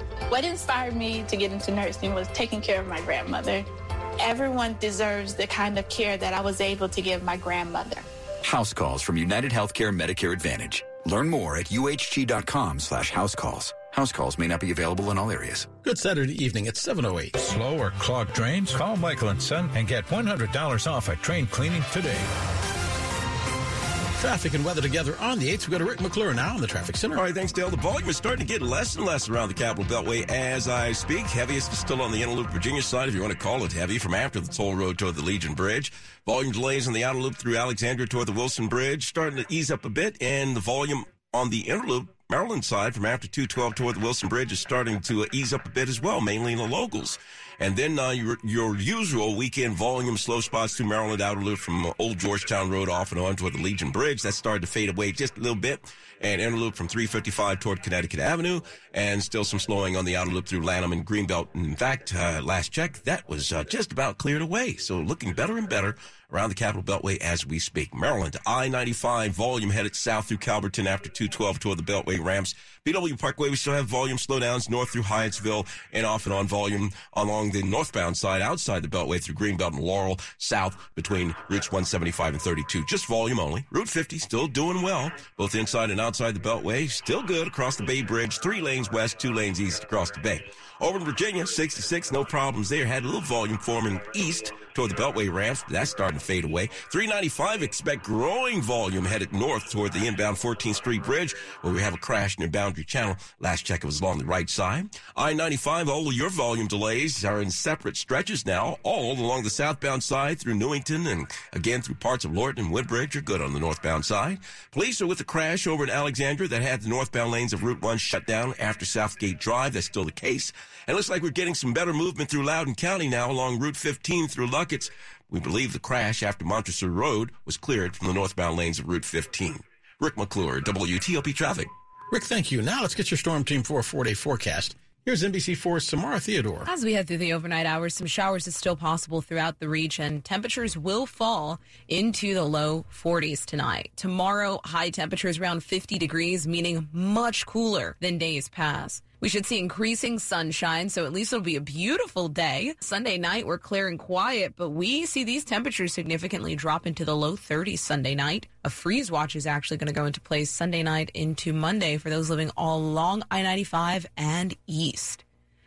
What inspired me to get into nursing was taking care of my grandmother. Everyone deserves the kind of care that I was able to give my grandmother. House calls from United Healthcare Medicare Advantage. Learn more at uhc.com slash house calls. House calls may not be available in all areas. Good Saturday evening at 708. Slow or clogged drains? Call Michael and Son and get $100 off a train cleaning today. Traffic and weather together on the 8th. We go to Rick McClure now in the traffic center. All right, thanks, Dale. The volume is starting to get less and less around the Capital Beltway as I speak. Heaviest is still on the Inner Loop Virginia side, if you want to call it heavy, from after the toll road toward the Legion Bridge. Volume delays on the outer loop through Alexandria toward the Wilson Bridge starting to ease up a bit, and the volume on the Inner Loop Maryland side from after 212 toward the Wilson Bridge is starting to ease up a bit as well, mainly in the locals. And then uh, your, your usual weekend volume slow spots through Maryland outer loop from Old Georgetown Road off and on toward the Legion Bridge. That started to fade away just a little bit. And inner loop from 355 toward Connecticut Avenue. And still some slowing on the outer loop through Lanham and Greenbelt. In fact, uh, last check, that was uh, just about cleared away. So looking better and better around the Capital Beltway as we speak. Maryland, I-95 volume headed south through Calverton after 212 toward the Beltway ramps. BW Parkway, we still have volume slowdowns north through Hyattsville and off and on volume along the northbound side outside the Beltway through Greenbelt and Laurel, south between routes 175 and 32. Just volume only. Route 50 still doing well, both inside and outside the Beltway. Still good across the Bay Bridge, three lanes west, two lanes east across the Bay. Over in Virginia, 66, no problems there. Had a little volume forming east toward the Beltway ramps, that's starting to fade away. 395 expect growing volume headed north toward the inbound 14th Street Bridge, where we have a crash near Boundary Channel. Last check, it was along the right side. I-95, all of your volume delays are in separate stretches now, all along the southbound side through Newington and again through parts of Lorton and Woodbridge are good on the northbound side. Police are with the crash over in Alexandria that had the northbound lanes of Route 1 shut down after Southgate Drive. That's still the case. And it looks like we're getting some better movement through Loudoun County now along Route 15 through Lucketts. We believe the crash after Montresor Road was cleared from the northbound lanes of Route 15. Rick McClure, WTOP Traffic. Rick, thank you. Now let's get your Storm Team 4 four day forecast. Here's NBC4's Samara Theodore. As we head through the overnight hours, some showers is still possible throughout the region. Temperatures will fall into the low 40s tonight. Tomorrow, high temperatures around 50 degrees, meaning much cooler than days past. We should see increasing sunshine, so at least it'll be a beautiful day. Sunday night, we're clear and quiet, but we see these temperatures significantly drop into the low 30s Sunday night. A freeze watch is actually going to go into place Sunday night into Monday for those living all along I 95 and east.